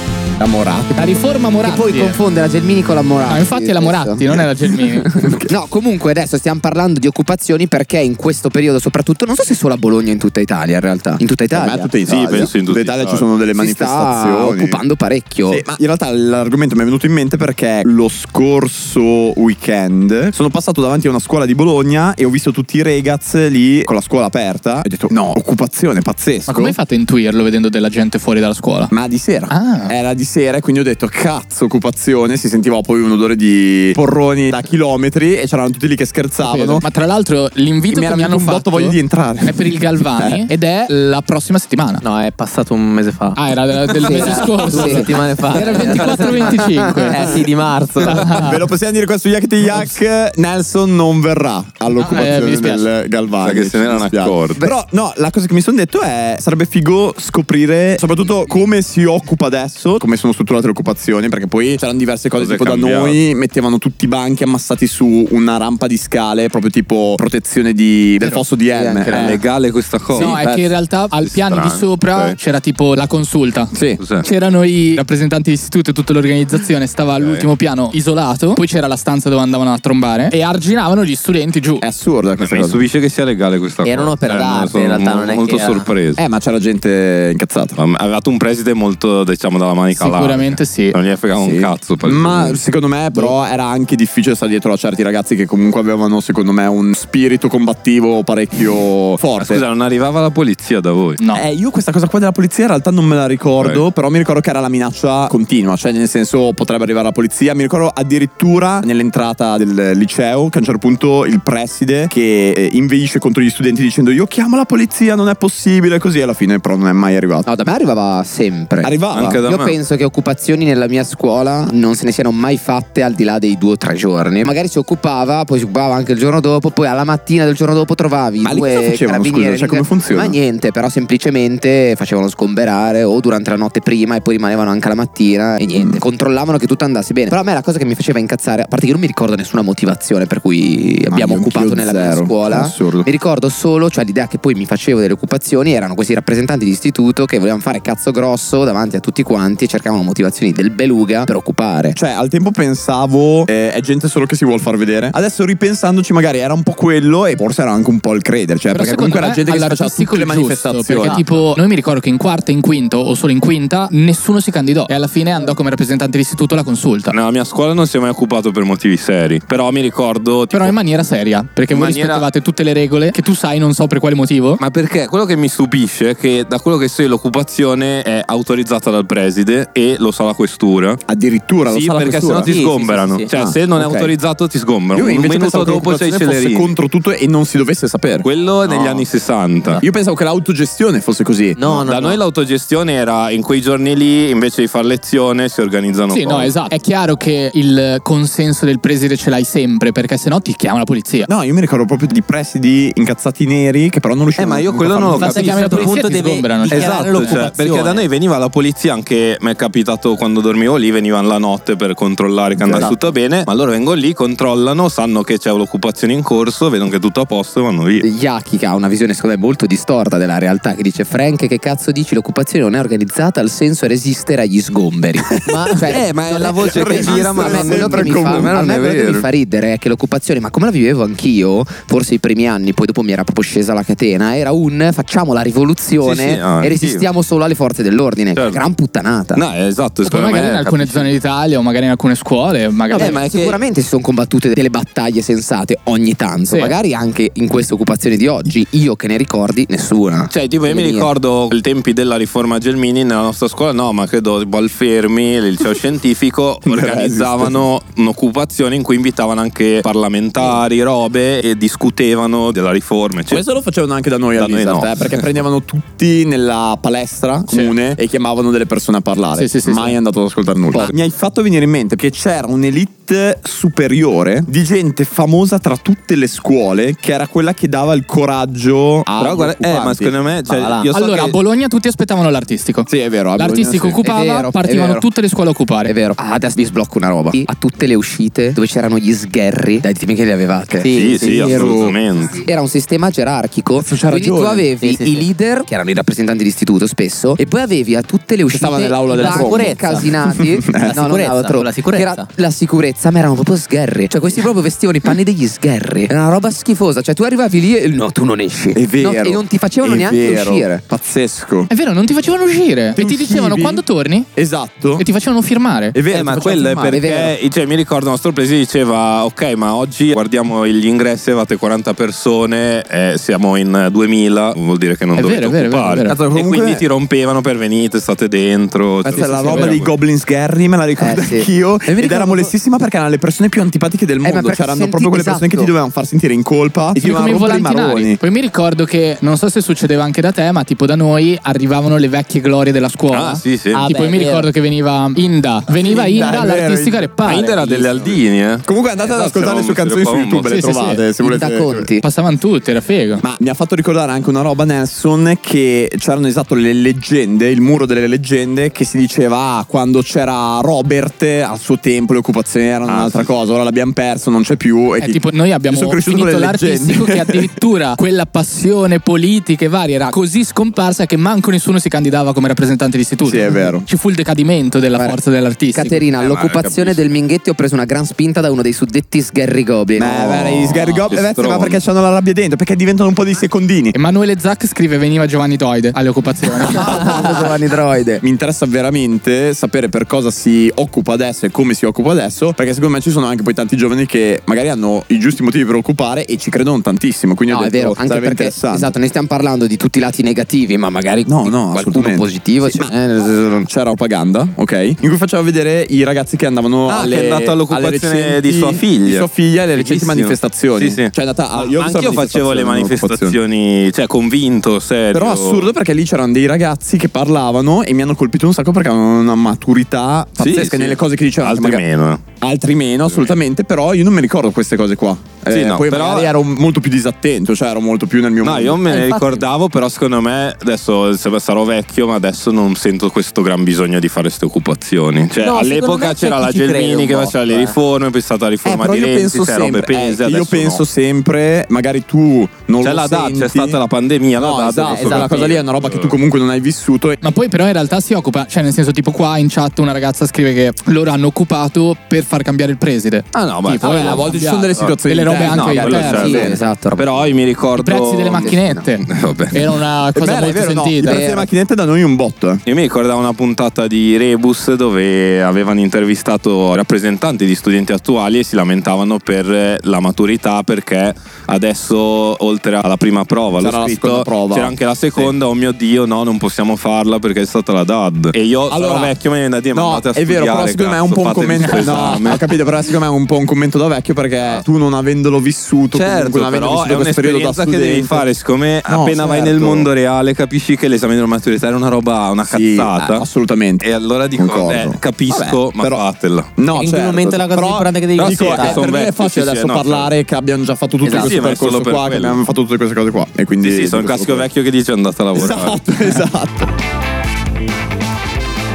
La Moratti. La riforma Moratti. Che poi confonde la Gelmini con la Moratti. No, infatti è la spesso. Moratti, non è la Gelmini. No, comunque adesso stiamo parlando di occupazioni perché in questo periodo soprattutto, non so se solo a Bologna, in tutta Italia in realtà. Eh, In tutta Italia. Ma tutta Italia. tutta Italia ci sono delle Si sta manifestazioni. occupando parecchio. Sì, ma in realtà l'argomento mi è venuto in mente perché lo scorso weekend sono passato davanti a una scuola di Bologna e ho visto tutti i ragazzi lì con la scuola aperta. E ho detto, no, occupazione, pazzesco. Ma come hai fatto a intuirlo vedendo della gente fuori dalla scuola? Ah. Ma di sera. Era di sera e quindi ho detto cazzo occupazione, si sentiva poi un odore di porroni da chilometri e c'erano tutti lì che scherzavano. Ma tra l'altro l'invito Mi che era mi hanno venuto un botto fatto voglia di entrare. Eh. è per il Galvani ed è la prossima settimana. No, è passato un mese fa. Ah, era del- del Sì, mese era scorso. Due settimane fa. Era il 24-25. Eh sì, di marzo. Ve lo possiamo dire qua su Yak Yak Ah. Nelson non verrà Ah, eh, mi all'occupazione dispiace. del Galvani. Sa che se ne Ci erano dispiace. accorti. Però no, la cosa che mi sono detto è sarebbe figo scoprire soprattutto come si occupa adesso, come sono strutturate le occupazioni, perché poi c'erano diverse cose Cosa è tipo da cambiato? noi mettevano tutti i banchi ammassati su una rampa di scale, proprio tipo protezione di- del fosso di eh. M. anche era legale questa cosa. No, è che in realtà al piano di strano, sopra ok. c'era tipo la consulta. Eh. Sì. Cos'è? C'erano i rappresentanti di istituto e tutta l'organizzazione stava all'ultimo piano isolato, poi c'era la stanza dove andavano a trombare e arginavano gli studenti giù. È assurda Mi stupisce che sia legale questa cosa. Era Cioè, un'opera d'arte, sono in realtà, mo- non è molto che era- sorpreso. Eh, ma c'era gente incazzata. Ha dato un preside molto, diciamo, dalla manica larga. Sicuramente sì. Non gli è fregato Sì. un cazzo. Ma secondo me, però, era anche difficile stare dietro a certi ragazzi che comunque avevano, secondo me, un spirito combattivo parecchio forte. Scusa, non arrivava la polizia da voi? No. Eh, io questa cosa qua della polizia in realtà non me la ricordo, però mi ricordo che era la minaccia continua, cioè nel senso potrebbe arrivare la polizia, mi ricordo addirittura nell'entrata del liceo che a un certo punto il preside che eh, inveisce contro gli studenti dicendo io chiamo la polizia, non è possibile, così alla fine però non è mai arrivato. No, da me arrivava sempre. Arrivava. Anche da Io me. penso che occupazioni nella mia scuola non se ne siano mai fatte al di là dei due o tre giorni. Magari si occupava, poi si occupava anche il giorno dopo, poi alla mattina del giorno dopo trovavi Ma lì due cosa facevano, carabinieri. scusa? Cioè, come funziona? Ma niente, però semplicemente facevano sgomberare o durante la notte prima e poi rimanevano anche la mattina e Mm. niente. Controllavano che tutto andasse bene. Però a me la cosa che mi faceva incazzare, a parte che io non mi ricordo nessuna motivazione per cui abbiamo Ah, io occupato anch'io nella mia zero. scuola. Assurdo. Mi ricordo solo, cioè l'idea che poi mi facevo delle occupazioni erano questi rappresentanti di istituto che volevano fare cazzo grosso davanti a tutti quanti e cercavano motivazioni del beluga per occupare. Cioè, al tempo pensavo eh, è gente solo che si vuol far vedere. Adesso ripensandoci, magari era un po' quello e forse era anche un po' il credere. Cioè, Però perché secondo comunque era me gente che si faceva all'artistico tutte le è giusto, manifestazioni. ah, Perché, tipo, noi mi ricordo che in quarta, in quinto o solo in quinta, nessuno si candidò e alla fine andò come rappresentante dell'istituto alla consulta. Nella mia scuola non si è mai occupato per motivi seri. Però mi ricordo. Però in maniera seria, perché In voi maniera- rispettavate tutte le regole che tu sai, non so per quale motivo. Ma perché quello che mi stupisce è che da quello che so io, l'occupazione è autorizzata dal preside e lo sa la questura. Addirittura lo sì, sa la perché questura? sennò ti Sì, sgomberano. sì, sì, sì. Cioè, Ah, se non ok. è autorizzato, ti sgomberano. Io Un invece minuto pensavo che dopo sei l'occupazione fosse celeri. contro tutto e non si dovesse sapere. Quello negli No. anni 60. Io pensavo che l'autogestione fosse così. da noi l'autogestione era in quei giorni lì, invece di far lezione, si organizzano Sì, no, cose. esatto. È chiaro che il consenso del preside ce l'hai sempre, perché sennò ti chiama la polizia. No, io mi ricordo proprio di presidi incazzati neri che però non riuscivano Eh, ma io quello non lo capisco. cioè, cioè, chiami la polizia e ti sgomberano. esatto, cioè, perché da noi veniva la polizia anche me- capitato quando dormivo lì, venivano la notte per controllare che andasse Esatto. tutto bene, ma loro vengono lì, controllano, sanno che c'è l'occupazione in corso, vedono che è tutto a posto e vanno via. Yaki che ha una visione secondo me molto distorta della realtà che dice Frank che cazzo dici l'occupazione non è organizzata il senso è resistere agli sgomberi ma, Eh, ma è la non voce che resistere gira, ma a me sembra quello che mi come- fa, ma a non me è quello che vero. mi fa ridere è che l'occupazione ma come la vivevo anch'io forse i primi anni poi dopo mi era proprio scesa la catena era un facciamo la rivoluzione Sì, sì, no, e anch'io. Certo. resistiamo solo alle forze dell'ordine gran puttanata No, eh, esatto, Poi secondo magari in alcune zone d'Italia o magari in alcune scuole, magari Vabbè, sicuramente si sono combattute delle battaglie sensate ogni tanto, Sì. magari anche in questa occupazione di oggi, io che ne ricordi nessuna. Cioè, tipo, io mi Quindi, ricordo i tempi della riforma Gelmini nella nostra scuola, no, ma credo Balfermi, il liceo scientifico, organizzavano un'occupazione in cui invitavano anche parlamentari, robe e discutevano della riforma. eccetera. cioè, Questo lo facevano anche da noi Da a noi Wizard, no. eh, perché prendevano tutti nella palestra comune e chiamavano delle persone a parlare. Sì, sì, sì, Mai sì. andato ad ascoltare nulla. Mi hai fatto venire in mente che c'era un'elite superiore di gente famosa tra tutte le scuole che era quella che dava il coraggio a Però guarda- eh, occupanti. ma secondo me, cioè, Ah, là. io so allora, a che- Bologna tutti aspettavano l'artistico. Sì, è vero. L'artistico occupava, partivano tutte le scuole a occupare. È vero. Ah, adesso vi sblocco una roba. A tutte le uscite dove c'erano gli sgherri, dai, dimmi che li avevate. Sì, sì, Ero- assolutamente. Era un sistema gerarchico. Quindi tu ragione. avevi Sì, sì, i leader, che erano i rappresentanti d'istituto spesso, e poi avevi a tutte le uscite Stava nell'aula della i tromba. banchi casinati. La No, non sicurezza, l'aula tromba. la sicurezza. Che era la sicurezza, ma erano proprio sgherri. Cioè, questi proprio vestivano i panni degli sgherri. Era una roba schifosa. Cioè, tu arrivavi lì e no, tu non esci. È vero. No, e non ti facevano è neanche vero. uscire. Pazzesco. È vero, non ti facevano uscire. e ti dicevano quando torni? Esatto. E ti facevano firmare. È Eh, vero, ma quello è perché cioè, mi ricordo il nostro presi diceva ok ma oggi guardiamo gli ingressi, avevate 40 persone, eh, siamo in eh, 2000, vuol dire che non È dovete vero, è vero, è vero, è occupare. vero. Cazzo, E comunque- quindi ti rompevano per venite, state dentro. Questa cioè, è la sì, sì, roba sì, dei Goblins Gary, me la ricordo Eh, sì. anch'io. E mi Ed ricordo era proprio- molestissima perché erano le persone più antipatiche del mondo. perché C'erano senti- proprio quelle persone che esatto. ti dovevano far sentire in colpa e ti Sono come i dovevano rompere i volantinari. maroni. Poi mi ricordo che non so se succedeva anche da te, ma tipo da noi arrivavano le vecchie glorie della scuola. Ah, sì, sì. Ah, tipo beh, io mi vero. ricordo che veniva Inda, veniva Inda, Inda, Ah, è vero, all'artistica Inda. repare. Ma Inda era delle Aldini, eh. Comunque andate ad ascoltare le sue canzoni su YouTube, le trovate se volete. Passavano tutte, era figo. Ma mi ha fatto ricordare anche una roba Nelson che c'erano esatto le leggende, il muro delle leggende che si diceva ah, quando c'era Robert al suo tempo le occupazioni erano un'altra cosa, ora l'abbiamo perso, non c'è più e Ah, Eh, ti- tipo noi io abbiamo sono cresciuto finito con le l'artistico leggende. che addirittura quella passione politica e varia era così scomparsa che manco nessuno si candidava come rappresentante di istituto. Sì, è vero. Ci fu il decadimento della forza dell'artista. Eh, Caterina, all'occupazione del Minghetti ho preso una gran spinta da uno dei suddetti Oh. sgherri goblin. Eh, beh, gli sgarri goblin, eh, ma perché c'hanno la rabbia dentro? Perché diventano un po' dei secondini. Emanuele Zac scrive veniva Giovanni Doide alle occupazioni. Giovanni Droide. Mi interessa veramente sapere per cosa si occupa adesso e come si occupa adesso, perché secondo me ci sono anche poi tanti giovani che magari hanno i giusti motivi per occupare e ci credono tantissimo. Quindi No, ho è detto, vero, anche sarebbe perché interessante. esatto, noi stiamo parlando di tutti i lati negativi, ma magari qualcuno positivo. cioè, eh, C'era Opaganda, ok? In cui faceva vedere i ragazzi che andavano Ah, alle, che è andato all'occupazione alle recenti- di sua figlia. Di sua figlia alle recenti Fighissimo. manifestazioni. Sì, sì. Cioè, è andata a- ho visto Anche io la facevo le all'occupazione. manifestazioni, cioè convinto, serio. Però assurdo perché lì c'erano dei ragazzi che parlavano e mi hanno colpito un sacco perché avevano una maturità Sì, pazzesca sì. nelle cose che dicevano. Altri che magari- meno. Altri meno, assolutamente, però io non mi ricordo queste cose qua. Eh, Sì, no, poi però- magari ero molto più disattento, cioè ero molto più nel mio No, mondo. io Eh, me ne ricordavo, però secondo me adesso se- sarò vecchio, ma adesso non sento questo gran bisogno di fare queste occupazioni. Cioè, No, secondo me all'epoca c'è c'era chi la ci crede Gelmini un che botto, faceva le eh. riforme, poi è stata la eh, riforma però di io Renzi, penso c'è robe sempre, eh, pese, che io adesso penso no. sempre, magari tu non C'è lo la DAT, senti. c'è stata la pandemia, la no, DAT, esatto, posso quella cosa lì è una roba che tu comunque non hai vissuto. Ma poi però in realtà si occupa, cioè nel senso tipo qua in chat una ragazza scrive che loro hanno occupato per far cambiare il preside. Ah no, ma Tipo, vabbè, hanno a volte ci sono cambiato. delle situazioni Delle robe interne, anche no, quello interne. c'è, sì. esatto, esatto. Però io mi ricordo I prezzi delle macchinette. Era una cosa beh, è molto vero, no, sentita. i prezzi delle macchinette da noi un botto. Io mi ricordavo una puntata di Rebus dove avevano intervistato rappresentanti di studenti attuali e si lamentavano per la maturità perché adesso oltre alla prima prova, l'ho C'era la scritto, seconda prova. c'era anche la seconda, oh mio dio no non possiamo farla perché è stata la DAD. E io Allora, sono vecchio, me ne da dire ma No, andate a è vero, però studiare, secondo me è un cazzo, po' un fatevi commento. questo No, esame. ho capito, però secondo me è un po' un commento da vecchio perché tu non avendolo vissuto, comunque Eh. Certo, non avendo però vissuto è questo periodo da un'esperienza che studente. devi fare, siccome No, appena vai nel certo. mondo reale capisci che l'esame della maturità era una roba, una Sì, cazzata. eh, assolutamente. E allora dico, Concordo. eh, capisco, Vabbè, ma però- fatela. No, in quel certo. momento è la cosa più Però- importante che devi però dico, fare. eh, per me è facile adesso parlare che abbiano già fatto tutto Esatto. questo Sì, ma è solo percorso per qua, che quello. abbiamo fatto tutte queste cose qua. E quindi Sì, sì, sono il classico vecchio che dice andate a lavorare. Esatto, esatto.